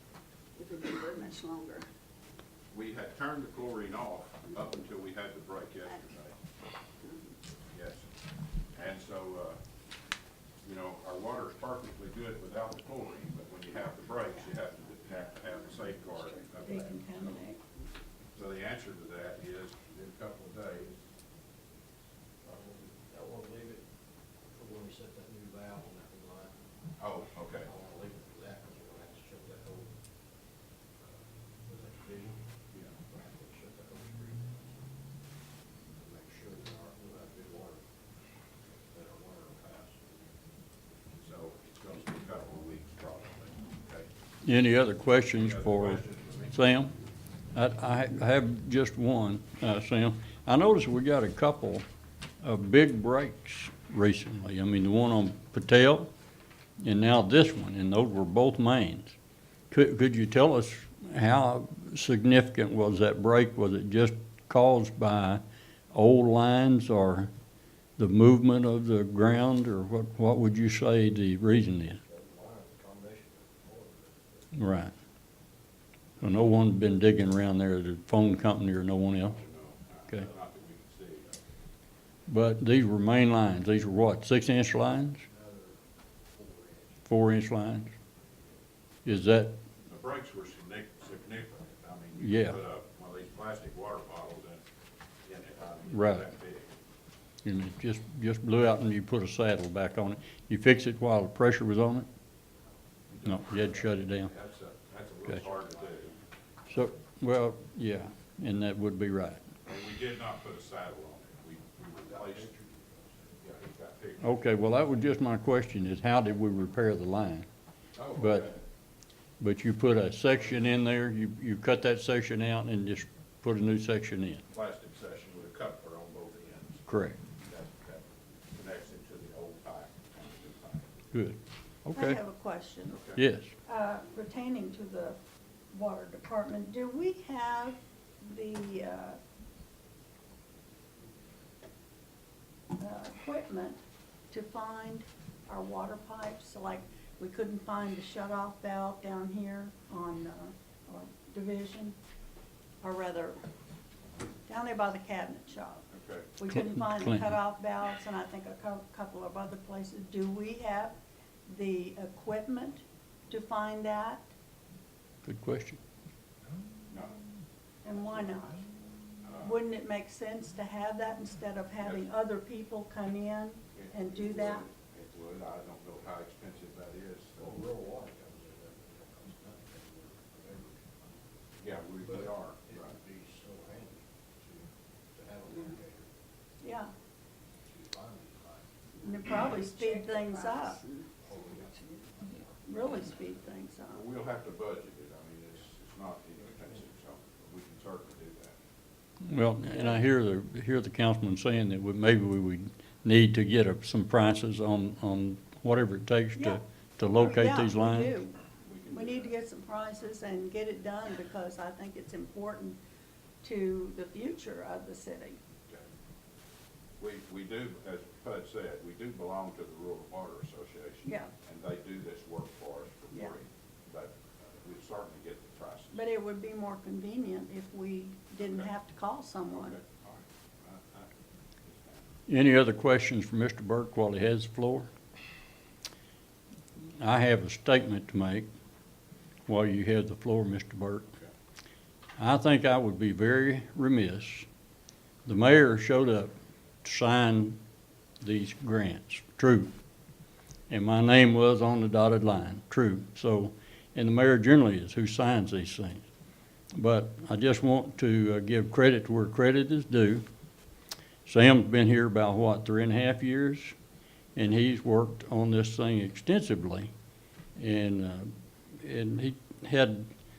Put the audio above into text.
if it'd be very much longer. We had turned the chlorine off up until we had the break yesterday, yes. And so, uh, you know, our water's perfectly good without the chlorine, but when you have the breaks, you have to, have to have a safeguard of that. Decontaminate. So the answer to that is, in a couple of days, I want to leave it for when we set that new valve on that new line. oh, okay, I want to leave it for that, because we're going to have to shut that whole, uh, was that division? Yeah. We're going to have to shut that whole street down. To make sure that our, we have good water, that our water will pass. so it's gonna be a couple of weeks probably, okay? Any other questions Any other questions for me? for Sam? I, I ha- have just one, uh, Sam. I noticed we got a couple of big breaks recently. I mean, the one on Patel and now this one, and those were both mains. Could, could you tell us how significant was that break? Was it just caused by old lines or the movement of the ground, or what, what would you say the reason is? That line, the combination of the water. Right. So no one's been digging around there, the phone company or no one else? No, Okay. Not that we can see. But these were main lines, these were what, six-inch lines, four-inch lines? Is that, The brakes were significant, significant. I mean, you Yeah. could put up one of these plastic water bottles in, in it, I mean, Right. that big. you know, just, just blew out and you put a saddle back on it? You fix it while the pressure was on it? No, you had to shut it down. That's a, that's a little Gotcha. hard to do. So, well, yeah, and that would be right. And we did not put a saddle on it. We, we replaced, yeah, it got big. Okay, well, that was just my question, is how did we repair the line? Oh, but- okay. But you put a section in there, you, you cut that section out and just put a new section in, Plastic section with a coupler on both ends. correct? That, that connects it to the old pipe. and the new pipe. Good, I okay, have a question. Okay. yes. Uh, Pertaining to the water department, do we have the uh, uh, equipment to find our water pipes? Like, we couldn't find the shut-off valve down here on uh, our Division, or rather, down there by the cabinet shop. Okay. We couldn't find the Clinton. cutoff valves, and I think a cou- couple of other places. Do we have the equipment to find that, Good question. No, and why not? uh, Wouldn't it make sense to have that instead of having other people come in it- and it do would- that? It would. I don't know how expensive that is. Well, Oh, real water comes in, that, that comes down, that we're, Yeah, we, we are, It right. would be so handy to, to have a locator Yeah, to find these lines. and it'd probably speed things up, Oh, we got to- really speed things Uh, up. We'll have to budget it, I mean, it's, it's not inexpensive, so we can certainly do that. Well, and I hear the, hear the councilman saying that we, maybe we would need to get a- some prices on, on whatever it takes Yeah. to, to locate Yeah, these we lines. do. We can We do need to that. get some prices and get it done, because I think it's important to the future of the city. Okay. We, we do, as Bud said, we do belong to the Rural Water Association. Yeah. And they do this work for us for Yeah. free, but uh, we certainly get the prices. But it would be more convenient if we didn't Okay. have to call Okay, all someone. right. I- I understand. Any other questions for Mr. Burke while he has the floor? I have a statement to make while you have the floor, Mr. Burke. Okay. I think I would be very remiss. The mayor showed up to sign these grants, true. And my name was on the dotted line, true. So, and the mayor generally is who signs these things. But I just want to uh, give credit where credit is due. Sam's been here about, what, three and a half years? And he's worked on this thing extensively. And, uh, and he had